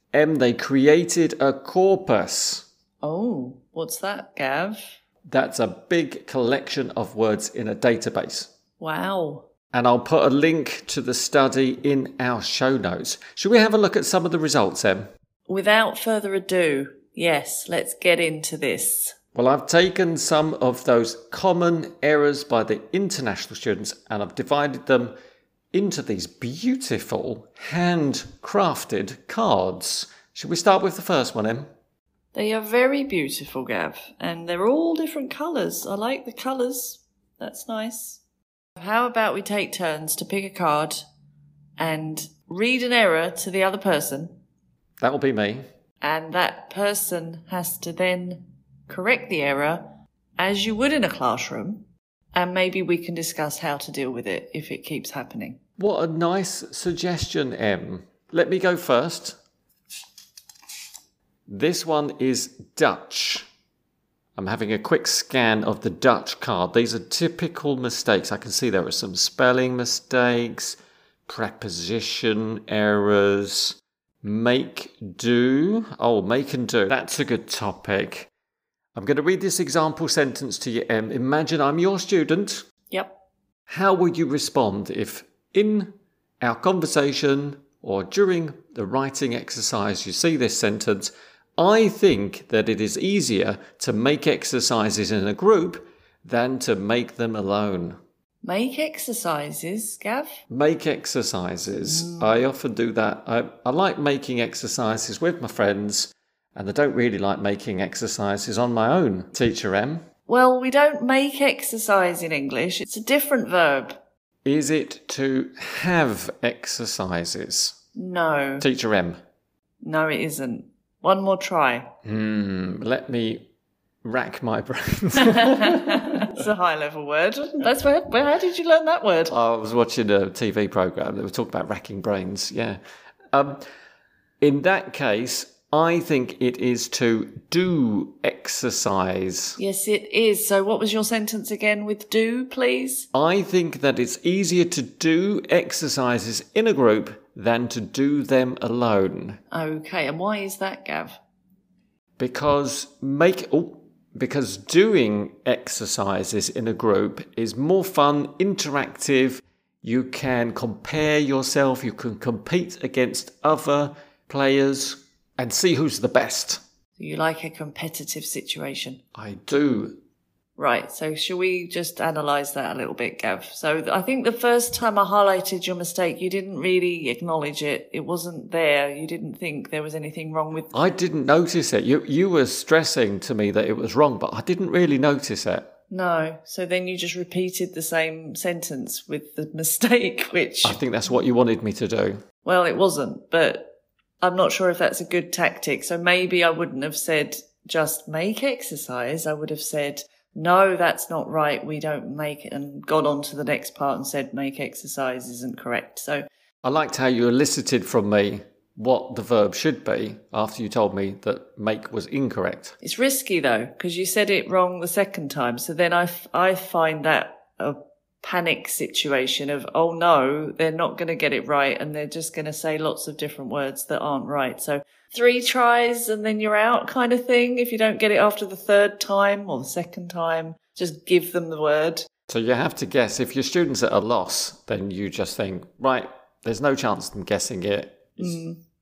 M, they created a corpus. Oh, what's that, Gav? That's a big collection of words in a database. Wow. And I'll put a link to the study in our show notes. Should we have a look at some of the results, Em? Without further ado, yes, let's get into this. Well, I've taken some of those common errors by the international students and I've divided them into these beautiful handcrafted cards. Should we start with the first one, Em? They are very beautiful, Gav, and they're all different colours. I like the colours. That's nice. How about we take turns to pick a card and read an error to the other person, That'll be me. and that person has to then correct the error as you would in a classroom, and maybe we can discuss how to deal with it if it keeps happening. What a nice suggestion, Em. Let me go first. This one is Dutch. I'm having a quick scan of the Dutch card. These are typical mistakes. I can see there are some spelling mistakes, preposition errors, make do. Oh, make and do. That's a good topic. I'm going to read this example sentence to you, Em. Imagine I'm your student. Yep. How would you respond if, in our conversation or during the writing exercise, you see this sentence? I think that it is easier to make exercises in a group than to make them alone. Make exercises, Gav. Make exercises. I often do that. I, I like making exercises with my friends, and I don't really like making exercises on my own. Teacher M. Well, we don't make exercise in English. It's a different verb. Is it to have exercises? No. Teacher M. No, it isn't. One more try. Hmm, let me rack my brains. It's a high level word. That's where, where how did you learn that word? I was watching a TV program that was talking about racking brains. Yeah. Um, in that case, I think it is to do exercise. Yes, it is. So what was your sentence again with do, please? I think that it's easier to do exercises in a group than to do them alone Okay, and why is that, Gav? because make oh, because doing exercises in a group is more fun, interactive. You can compare yourself, you can compete against other players and see who's the best. You like a competitive situation. I do. Right, so shall we just analyse that a little bit, Gav? So th- I think the first time I highlighted your mistake, you didn't really acknowledge it. It wasn't there. You didn't think there was anything wrong with I didn't notice it. You you were stressing to me that it was wrong, but I didn't really notice it. No. So then you just repeated the same sentence with the mistake, which, I think that's what you wanted me to do. well, it wasn't, but I'm not sure if that's a good tactic. So maybe I wouldn't have said just make exercise. I would have said, no, that's not right. We don't make it and gone on to the next part and said make exercise isn't correct. So I liked how you elicited from me what the verb should be after you told me that make was incorrect. it's risky though, because you said it wrong the second time. So then I, f- I find that a panic situation of, oh no, they're not going to get it right. And they're just going to say lots of different words that aren't right. So three tries and then you're out kind of thing. If you don't get it after the third time or the second time, just give them the word. So you have to guess. If your student's at a loss, then you just think, right, there's no chance of them guessing it. It's-